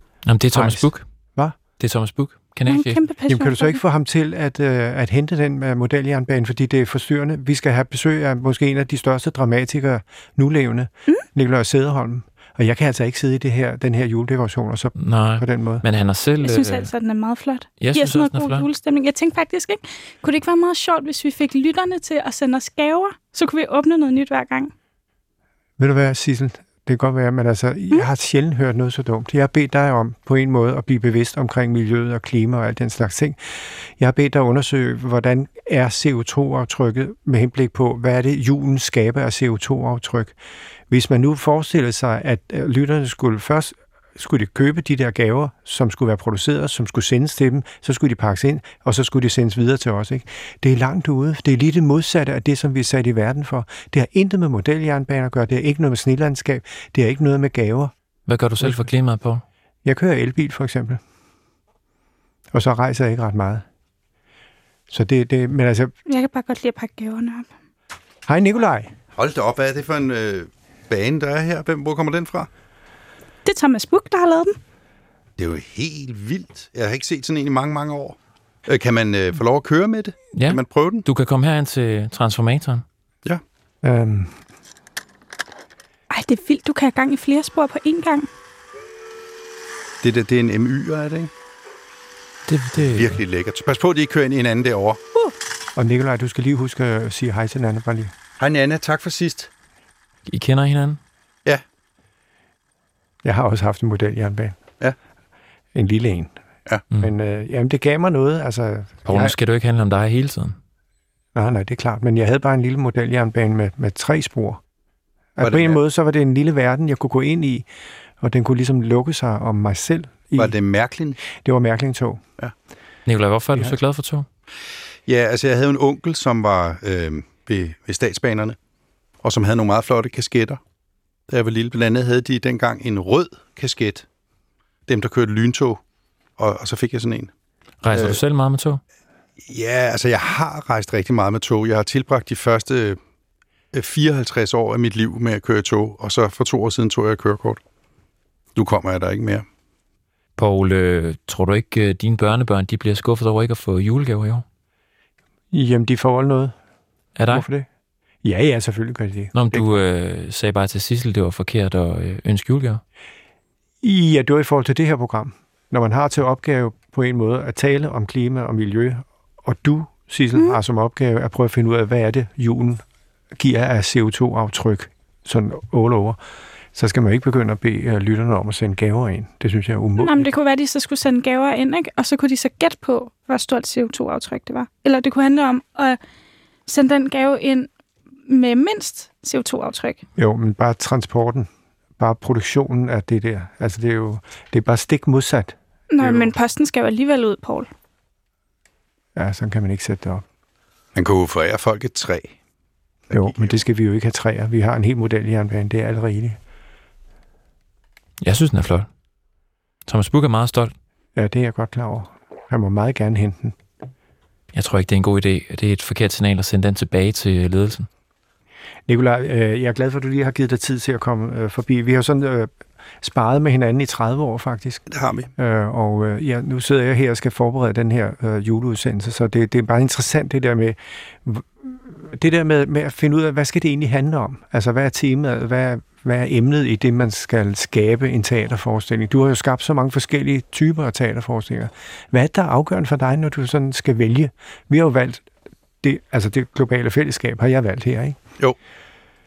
Jamen, det er Thomas. Book. Hvad? Det er Thomas Book, Jeg er en kanalchef. Jamen, kan du så ikke få ham til at, øh, at hente den øh, modeljernbane, fordi det er forstyrrende? Vi skal have besøg af måske en af de største dramatikere nulevende, mm. Nikolaj Sæderholm. Og jeg kan altså ikke sidde i det her, den her juledekoration og så Nej, på den måde. men han har selv... Jeg synes øh, altså, at den er meget flot. jeg Giver synes sådan også, den noget er god flot. julestemning. Jeg tænkte faktisk ikke, kunne det ikke være meget sjovt, hvis vi fik lytterne til at sende os gaver? Så kunne vi åbne noget nyt hver gang. Ved du hvad, Sissel? Det kan godt være, men altså, Mm. jeg har sjældent hørt noget så dumt. Jeg har bedt dig om på en måde at blive bevidst omkring miljøet og klima og alt den slags ting. Jeg har bedt dig undersøge, hvordan er CO2-aftrykket med henblik på, hvad er det, julen skaber af CO2-aftryk. Hvis man nu forestiller sig, at øh, lytterne skulle først skulle de købe de der gaver, som skulle være produceret, som skulle sendes til dem, så skulle de pakkes ind, og så skulle de sendes videre til os. Ikke? Det er langt ude. Det er lige det modsatte af det, som vi er sat i verden for. Det har intet med modeljernbaner at gøre. Det har ikke noget med snelandskab. Det har ikke noget med gaver. Hvad gør du selv for klimaet på? Jeg kører elbil, for eksempel. Og så rejser jeg ikke ret meget. Så det, det men altså, Jeg kan bare godt lide at pakke gaverne op. hej Nikolaj. Hold da op, hvad er det for en øh, bane, der er her? Hvem, hvor kommer den fra? Det er Thomas Book, der har lavet den. Det er jo helt vildt. Jeg har ikke set sådan en i mange, mange år. Øh, kan man øh, få lov at køre med det? Ja, Kan man prøve den? du kan komme herind til transformatoren. Øhm, Ej, det er vildt. Du kan have gang i flere spor på én gang. Det, der, det er en MY, er det ikke? Det, det, Virkelig lækkert. Pas på, at de ikke kører ind i en anden derovre. og Nikolaj, du skal lige huske at sige hej til Nanne, bare lige. Hej Nana, tak for sidst. I kender hinanden? Jeg har også haft en modeljernbane. Ja. En lille en. Ja. Mm. Men øh, jamen, det gav mig noget. Altså, Poul, nu jeg, skal det jo ikke handle om dig hele tiden. nej, nej, det er klart. Men jeg havde bare en lille modeljernbane med, med tre spor. Og på en mær- måde, så var det en lille verden, jeg kunne gå ind i, og den kunne ligesom lukke sig om mig selv. I. Var det mærkeligt? det var mærkeligt tog. Nikolaj, hvorfor er du Ja. så glad for tog? Ja, altså jeg havde en onkel, som var øh, ved, ved statsbanerne, og som havde nogle meget flotte kasketter. Da jeg var lille, blandt andet havde de dengang en rød kasket. Dem, der kørte lyntog. Og, og så fik jeg sådan en. Rejser Øh. du selv meget med tog? Ja, altså jeg har rejst rigtig meget med tog. Jeg har tilbragt de første øh, 54 år af mit liv med at køre tog, og så for to år siden tog jeg kørekort. Nu kommer jeg der ikke mere. Poul, øh, tror du ikke, øh, dine børnebørn de bliver skuffet over ikke at få julegaver i år? Jamen, de får noget. Er dig? Hvorfor det? Ja, ja, selvfølgelig gør de det. Nå, men du øh, sagde bare til Sissel, det var forkert at øh, ønske julegaver. Ja, det var i forhold til det her program. Når man har til opgave på en måde at tale om klima og miljø, og du, Sissel, mm. har som opgave at prøve at finde ud af, hvad er det, julen giver af CO2-aftryk, sådan all over, så skal man ikke begynde at bede uh, lytterne om at sende gaver ind. Det synes jeg er Nå, umuligt. men det kunne være, at de så skulle sende gaver ind, ikke? og så kunne de så gætte på, hvor stort CO2-aftryk det var. Eller det kunne handle om at sende den gave ind med mindst CO2-aftryk. Jo, men bare transporten, bare produktionen af det der, altså det er jo det er bare stik modsat. Nå, Jo. men posten skal jo alligevel ud, Paul. Ja, sådan kan man ikke sætte det op. Man kunne jo forære folk et træ. Der Jo, men det skal vi jo ikke have træer. Vi har en helt model jernbane, det er alt rigeligt. Jeg synes, den er flot. Thomas Book er meget stolt. Ja, det er jeg godt klar over. Han må meget gerne hente den. Jeg tror ikke, det er en god idé. Det er et forkert signal at sende den tilbage til ledelsen. Nikolaj, øh, jeg er glad for, at du lige har givet dig tid til at komme øh, forbi. Vi har sådan øh, sparet med hinanden i 30 år faktisk, Det har vi. øh, og øh, ja, nu sidder jeg her og skal forberede den her øh, juleudsendelse, så det, det er bare interessant det der med det der med, med at finde ud af, hvad skal det egentlig handle om? Altså, hvad er temaet? Hvad er, hvad er emnet i det, man skal skabe en teaterforestilling? Du har jo skabt så mange forskellige typer af teaterforestillinger. Hvad er det, der er afgørende for dig, når du sådan skal vælge? Vi har jo valgt det, altså det globale fællesskab, har jeg valgt her, ikke?